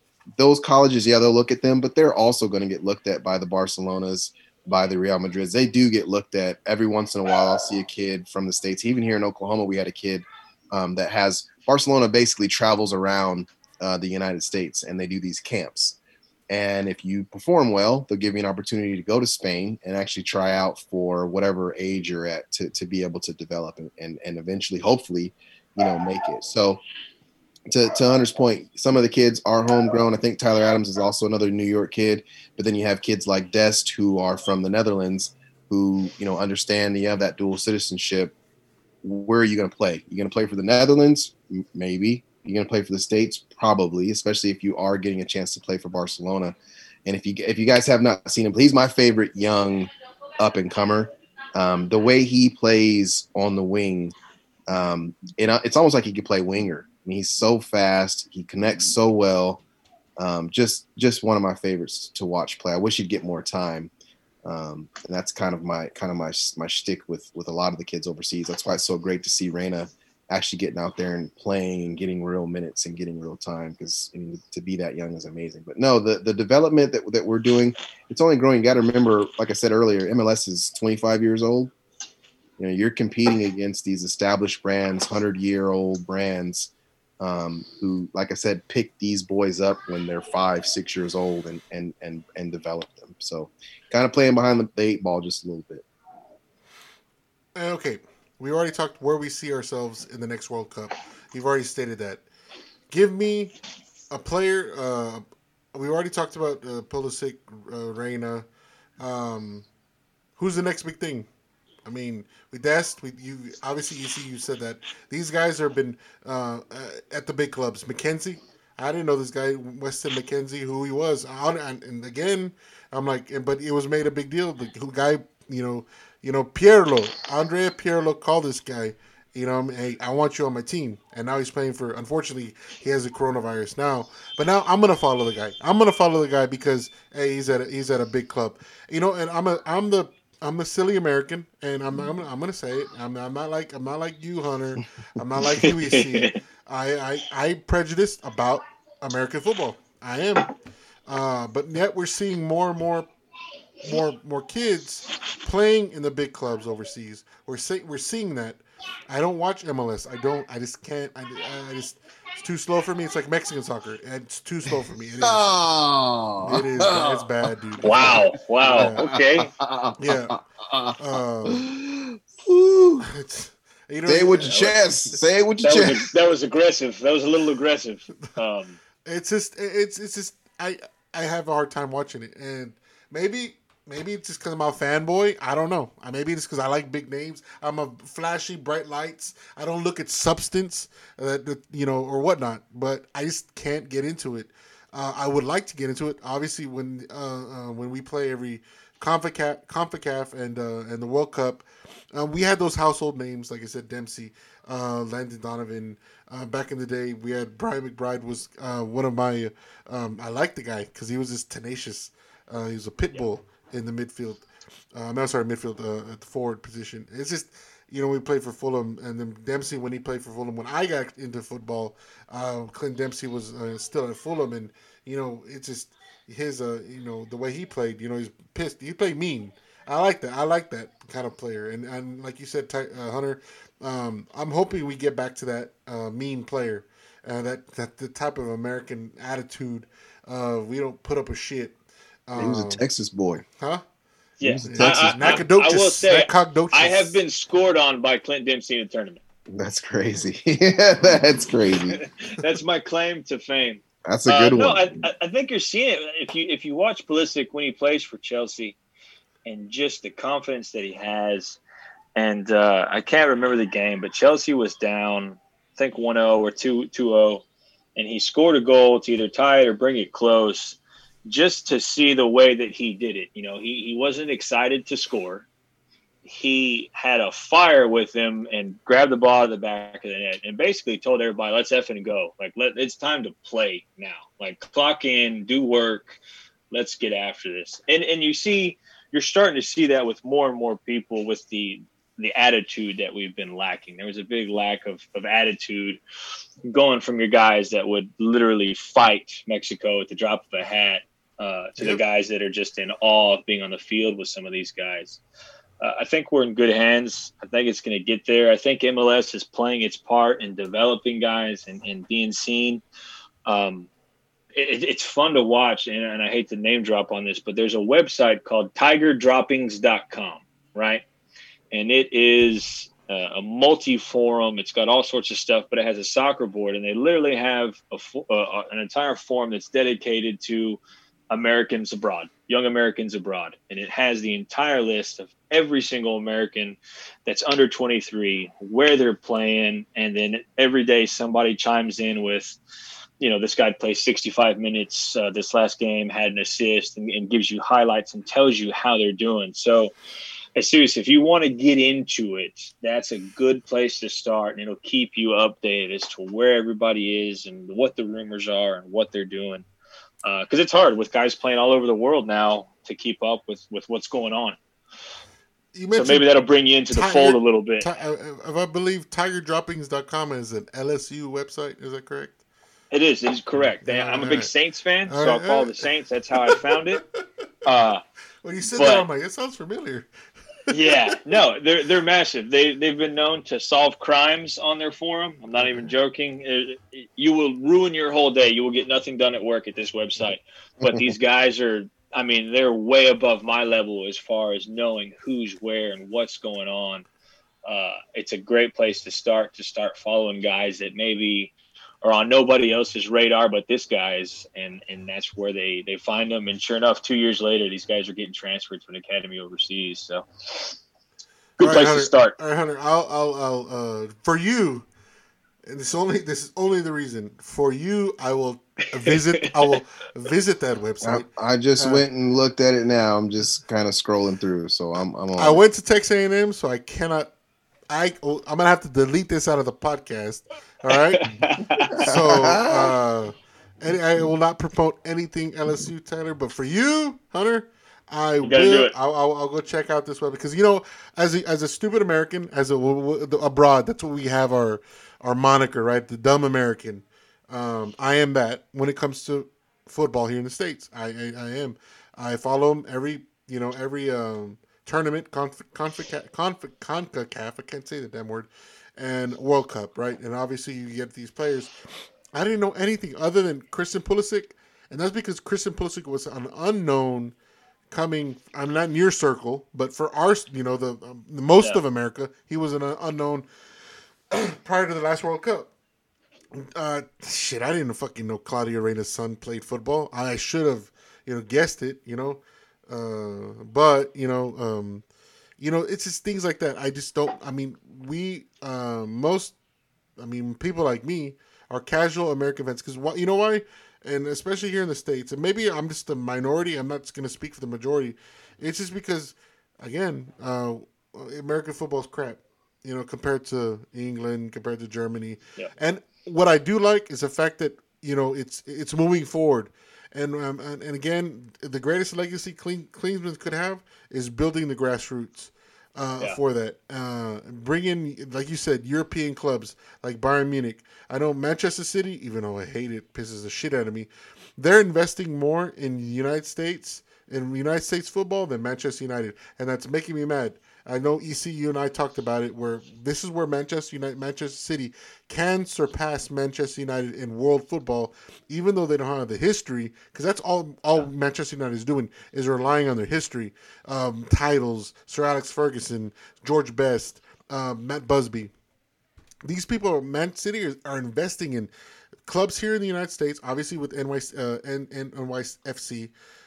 those colleges, yeah, they'll look at them, but they're also going to get looked at by the Barcelonas, by the Real Madrids. They do get looked at every once in a while. I'll see a kid from the States. Even here in Oklahoma, we had a kid um, that has Barcelona basically travels around uh, the United States and they do these camps. And if you perform well, they'll give you an opportunity to go to Spain and actually try out for whatever age you're at to, to be able to develop and, and, and eventually, hopefully, you know, make it. So to, to Hunter's point, some of the kids are homegrown. I think Tyler Adams is also another New York kid, but then you have kids like Dest who are from the Netherlands who, you know, understand you have that dual citizenship where are you going to play? You're going to play for the Netherlands, maybe. You're going to play for the States, probably, especially if you are getting a chance to play for Barcelona. And if you if you guys have not seen him, he's my favorite young up and comer. Um, the way he plays on the wing, um, it, it's almost like he could play winger. He's so fast. He connects so well. Um, just just one of my favorites to watch play. I wish he'd get more time. Um, and that's kind of my kind of my my shtick with with a lot of the kids overseas. That's why it's so great to see Reyna actually getting out there and playing and getting real minutes and getting real time because I mean, to be that young is amazing. But no, the the development that that we're doing, it's only growing. You got to remember, like I said earlier, MLS is 25 years old. You know, you're competing against these established brands, hundred year old brands um, who, like I said, pick these boys up when they're five, six years old and and and and develop them. So, kind of playing behind the eight ball just a little bit. Okay, we already talked where we see ourselves in the next World Cup. You've already stated that. Give me a player. Uh, we already talked about uh, Pulisic, uh, Reyna. Um, who's the next big thing? I mean, we Dest, we you obviously you see you said that these guys have been uh, uh, at the big clubs. McKenzie, I didn't know this guy Weston McKennie who he was. And, and again, I'm like, but it was made a big deal. The guy, you know, you know, Pirlo, Andrea Pirlo called this guy. You know, hey, I want you on my team, and now he's playing for. Unfortunately, he has a coronavirus now. But now I'm gonna follow the guy. I'm gonna follow the guy because hey, he's at a, he's at a big club. You know, and I'm a I'm the I'm a silly American, and I'm I'm, I'm gonna say it. I'm, I'm not like I'm not like you, Hunter. I'm not like you, EC. I I I prejudiced about American football. I am, uh, but yet we're seeing more and more more more kids playing in the big clubs overseas. We're see, we're seeing that. I don't watch MLS. I don't. I just can't. I, I just. It's too slow for me. It's like Mexican soccer. It's too slow for me. It is. Oh, It is. It's bad, dude. Wow. Wow. Yeah. Okay. Yeah. Um, it's, you know, Say it with your chest. Say it with your That chest. was that was aggressive. That was a little aggressive. Um, It's just. It's. It's just. I. I have a hard time watching it, and maybe. Maybe it's just because I'm a fanboy. I don't know. Uh, Maybe it's because I like big names. I'm a flashy, bright lights. I don't look at substance, uh, that you know, or whatnot. But I just can't get into it. Uh, I would like to get into it. Obviously, when uh, uh, when we play every Confacaf, Confacaf and uh, and the World Cup, uh, we had those household names. Like I said, Dempsey, uh, Landon Donovan. Uh, back in the day, we had Brian McBride was uh, one of my. Um, I liked the guy because he was just tenacious. Uh, he was a pit bull in the midfield. Uh, no, sorry, midfield uh, at the forward position. It's just you know we played for Fulham, and then Dempsey when he played for Fulham. When I got into football, uh, Clint Dempsey was uh, still at Fulham, and you know it's just his uh you know the way he played. You know he's pissed. He played mean. I like that. I like that kind of player, and and like you said, Ty, uh, Hunter, um, I'm hoping we get back to that uh, mean player, uh, that that the type of American attitude. Uh, we don't put up a shit. He was a Um, Texas boy. huh? yeah. was a I, Texas- I- I- Nacogdoches. I will say I have been scored on by Clint Dempsey in a tournament. That's crazy. That's crazy. That's my claim to fame. That's a Uh, good no, one. I, I- I think you're seeing it if you if you watch Pulisic when he plays for Chelsea, and just the confidence that he has. And uh, I can't remember the game, but Chelsea was down, I think 1-0 or 2 2-0, and he scored a goal to either tie it or bring it close. Just to see the way that he did it, you know, he, he wasn't excited to score. He had a fire with him and grabbed the ball at the back of the net and basically told everybody, "Let's effing go! Like, let it's time to play now. Like, clock in, do work. Let's get after this." And and you see, you're starting to see that with more and more people with the the attitude that we've been lacking. There was a big lack of, of attitude going from your guys that would literally fight Mexico at the drop of a hat uh, to the guys that are just in awe of being on the field with some of these guys. Uh, I think we're in good hands. I think it's going to get there. I think MLS is playing its part in developing guys and, and being seen. Um, it, it's fun to watch, and, and I hate to name drop on this, but there's a website called tigerdroppings.com, right? And it is uh, a multi forum. It's got all sorts of stuff, but it has a soccer board, and they literally have a, uh, an entire forum that's dedicated to Americans abroad Young Americans Abroad, and it has the entire list of every single American that's under 23, where they're playing, and then every day somebody chimes in with, you know, this guy played 65 minutes uh, this last game, had an assist, and, and gives you highlights and tells you how they're doing. So, seriously, if you want to get into it, that's a good place to start, and it'll keep you updated as to where everybody is and what the rumors are and what they're doing because uh, it's hard with guys playing all over the world now to keep up with with what's going on. You So maybe that'll bring you into the Tiger- fold a little bit. Ti- uh, uh, if I believe TigerDroppings.com is an LSU website. Is that correct? It is. It is correct. They, I'm a big. Saints fan, so follow alright. the Saints. That's how I found it. Uh, When you said But- that, I'm like, it sounds familiar. Yeah, no, they're they're massive. They they've been known to solve crimes on their forum. I'm not even joking. It- it- you will ruin your whole day. You will get nothing done at work at this website. But these guys are. I mean, they're way above my level as far as knowing who's where and what's going on. Uh, it's a great place to start to start following guys that maybe are on nobody else's radar but this guy's, and and that's where they they find them. And sure enough, two years later, these guys are getting transferred to an academy overseas. So good All right, place Hunter. to start. All right, Hunter. I'll, I'll, I'll. Uh, for you, and this only this is only the reason. For you, I will visit. I will visit that website. I just Uh, went and looked at it now. I'm just kind of scrolling through, so I'm I'm on. I went to Texas A&M, so I cannot. I oh, I'm gonna have to delete this out of the podcast. All right. so, uh, and I will not promote anything LSU, Tyler. But for you, Hunter, I will. I'll, I'll, I'll go check out this web because you know, as a, as a stupid American, as a abroad, that's what we have our our moniker, right? The dumb American. Um, I am that when it comes to football here in the states. I I, I am. I follow them every you know every um, tournament, conf, conf, conf, CONCACAF. I can't say the damn word, and World Cup, right? And obviously you get these players. I didn't know anything other than Christian Pulisic, and that's because Christian Pulisic was an unknown coming. I'm not in your circle, but for our, you know, the, um, the most Yeah. of America, he was an unknown prior to the last World Cup. Uh, shit, I didn't fucking know Claudio Reyna's son played football. I should have, you know, guessed it. You know, uh, but you know, um, you know, it's just things like that. I just don't. I mean, we uh, most, I mean, people like me are casual American fans because? You know why? And especially here in the states, and maybe I'm just a minority. I'm not going to speak for the majority. It's just because, again, uh, American football's crap. You know, compared to England, compared to Germany, Yeah. and what I do like is the fact that you know it's it's moving forward. And, um, and and again, the greatest legacy Clean, could have is building the grassroots uh, Yeah. for that. Uh, bring in, like you said, European clubs like Bayern Munich. I know Manchester City, even though I hate it, pisses the shit out of me. They're investing more in the United States in United States football than Manchester United, and that's making me mad. I know ECU and I talked about it. Where this is where Manchester United, Manchester City can surpass Manchester United in world football, even though they don't have the history. Because that's all all Manchester United is doing is relying on their history, um, titles. Sir Alex Ferguson, George Best, um, Matt Busby. These people, Man City, are, are investing in clubs here in the United States, obviously with NY, uh, N, N, NYFC,